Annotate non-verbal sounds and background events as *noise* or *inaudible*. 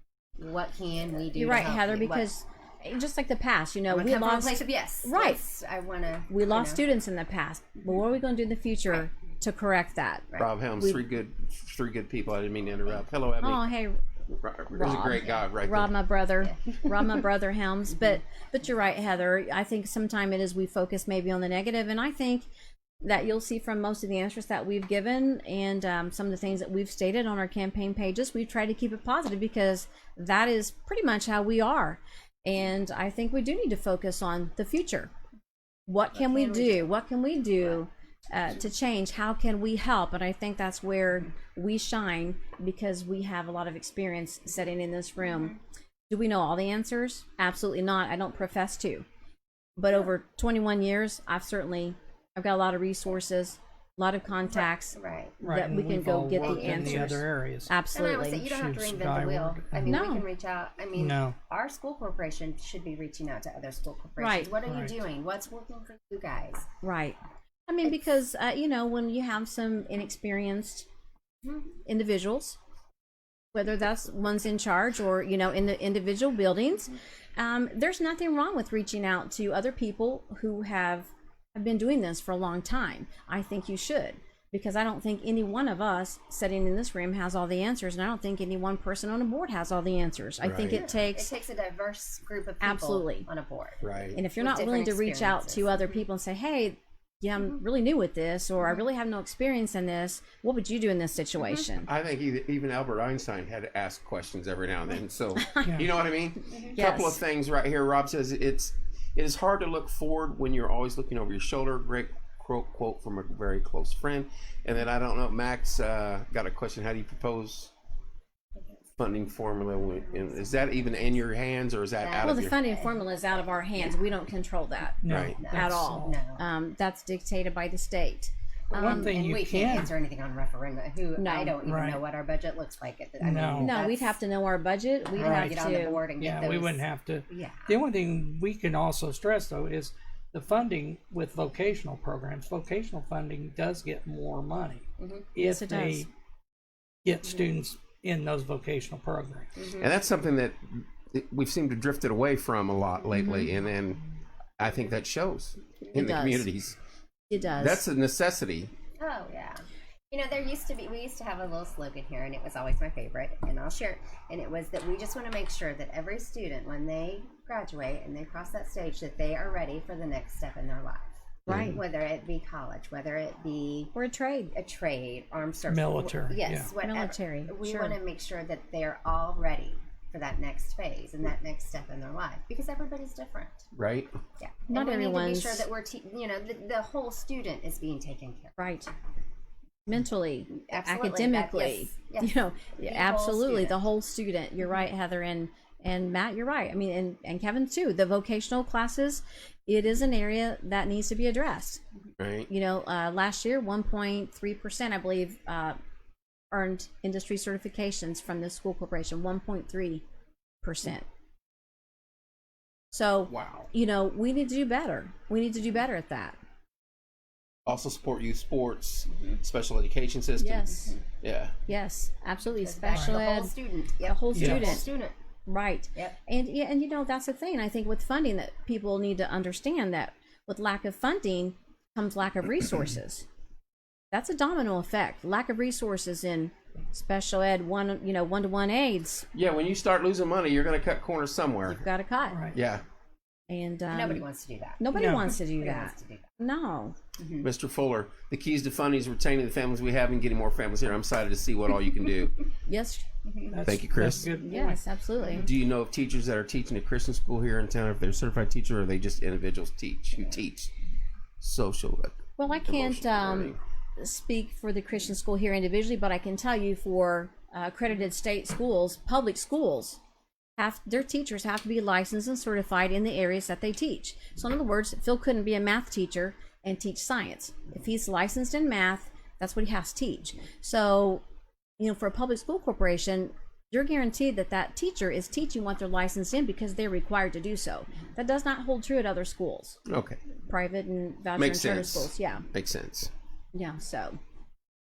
What can we do? You're to right, help Heather, you? What- because eh, just like the past, you know, I'm gonna we come from a lost place of yes. Right. Yes, I want to. we lost students in the past. But what are we going to do in the future to correct that? Rob Helms, three good, three good people. I didn't mean to interrupt. Hello, Emily. Oh, hey, Ro- There's a Rob. great guy right Rob, there. my brother, *laughs* Rob, my brother Helms. But but you're right, Heather. I think sometime it is we focus maybe on the negative, and I think that you'll see from most of the answers that we've given and um, some of the things that we've stated on our campaign pages, we've tried to keep it positive because that is pretty much how we are. And I think we do need to focus on the future. What can, we, do? What can we do uh, to change? How can we help? And I think that's where we shine because we have a lot of experience sitting in this room. Do we know all the answers? Absolutely not. I don't profess to. But over 21 years, I've certainly I've got a lot of resources, a lot of contacts. Right. Right, that and we can we've go all get the worked in answers. other areas. And I would say Absolutely. you don't have to Shoot, reinvent the wheel. skyward. I mean, we No. can reach out. I mean, No. our school corporation should be reaching out to other school corporations. Right. What are Right. you doing? What's working for you guys? Right. I mean, because uh, you know, when you have some inexperienced individuals, whether that's ones in charge or you know in the individual buildings, um, there's nothing wrong with reaching out to other people who have have been doing this for a long time. I think you should because I don't think any one of us sitting in this room has all the answers, and I don't think any one person on a board has all the answers. I think Right. it takes It takes a diverse group of people Absolutely. on a board. Right. and if you're with not willing to different reach out to experiences. Mm-hmm. other people and say, hey, yeah, I'm really new with this, or I really have no experience in this, what would you do in this Mm-hmm. situation? I think e- even Albert Einstein had to ask questions every now and *laughs* then. So you know what I mean. Couple of Yes. things right here. Rob says it's it is hard to look forward when you're always looking over your shoulder. Great quote quote from a very close friend. And then I don't know. Max uh, got a question. How do you propose funding formula? when- and Is that even in your hands or is that out Well, of the your funding formula is out of our hands. We don't control that No, Right. at that's- all. No. Um, that's dictated by the state. One thing and you we can can't answer anything on referenda. Who No. I don't even Right. know what our budget looks like. At the, I mean, No. No, that's- we'd have to know our budget. We'd I wanna have get on the to. board and get Yeah, those. we wouldn't have to. Yeah. The only thing we can also stress though is the funding with vocational programs. Vocational funding does get more money if Mm-hmm. Yes, it they does. Mm-hmm. get students in those vocational programs. And that's something that we've seemed to drifted away from a lot lately, and then I think that shows Mm-hmm. in It the does. communities. It does. That's a necessity. Oh yeah. You know, there used to be we used to have a little slogan here and it was always my favorite and I'll share it. And it was that we just want to make sure that every student when they graduate and they cross that stage that they are ready for the next step in their life. right. Whether it be college, whether it be We're a trade. a trade, armed service, Military, Yes, yeah. whatever. Military, We sure. want to make sure that they are all ready for that next phase and that next step in their life because everybody's different. Right. Yeah, Not and we need everyone's- to be sure that we're, te- you know, the, the whole student is being taken care. of. Right. Mentally, Absolutely, that- academically, yes, yes. you know, The whole absolutely, the student. Mm-hmm. whole student. You're right, Heather, and and Matt, you're right. I mean, and and Kevin too. The vocational classes, it is an area that needs to be addressed. Right. You know, uh, last year, 1.3 percent, I believe, uh, earned industry certifications from the school corporation. 1.3 percent. So, Wow. you know, we need to do better. We need to do better at that. Also support youth sports, special education system. Yes, Yeah. yes, absolutely. Goes back to Special the whole ed. student, yep. the whole Yeah. student. whole student. Right. Yep. And yeah, and you know that's the thing. I think with funding that people need to understand that with lack of funding comes lack of resources. *clears throat* that's a domino effect. Lack of resources in special ed one you know one to one aids. Yeah. When you start losing money, you're going to cut corners somewhere. You've got a cut. Right. Yeah. And um, Nobody wants to do that. nobody No. wants to do Nobody wants that. to do that. No. Mr. Fuller, the keys to funding is retaining the families we have and getting more families here. I'm excited to see what all you can do. Yes. That's- Thank you, Chris. that's a good point. Mm-hmm. Yes. Absolutely. do you know of teachers that are teaching at Christian school here in town? If they're certified teacher, or are they just individuals teach who teach social? uh, Well, I can't emotional um, learning? speak for the Christian school here individually, but I can tell you for uh, accredited state schools, public schools, have their teachers have to be licensed and certified in the areas that they teach. So, in other words, Phil couldn't be a math teacher and teach science. If he's licensed in math, that's what he has to teach. So, you know, for a public school corporation, you're guaranteed that that teacher is teaching what they're licensed in because they're required to do so. That does not hold true at other schools, Okay, private and voucher makes and charter sense. schools. Yeah. makes sense. Yeah, so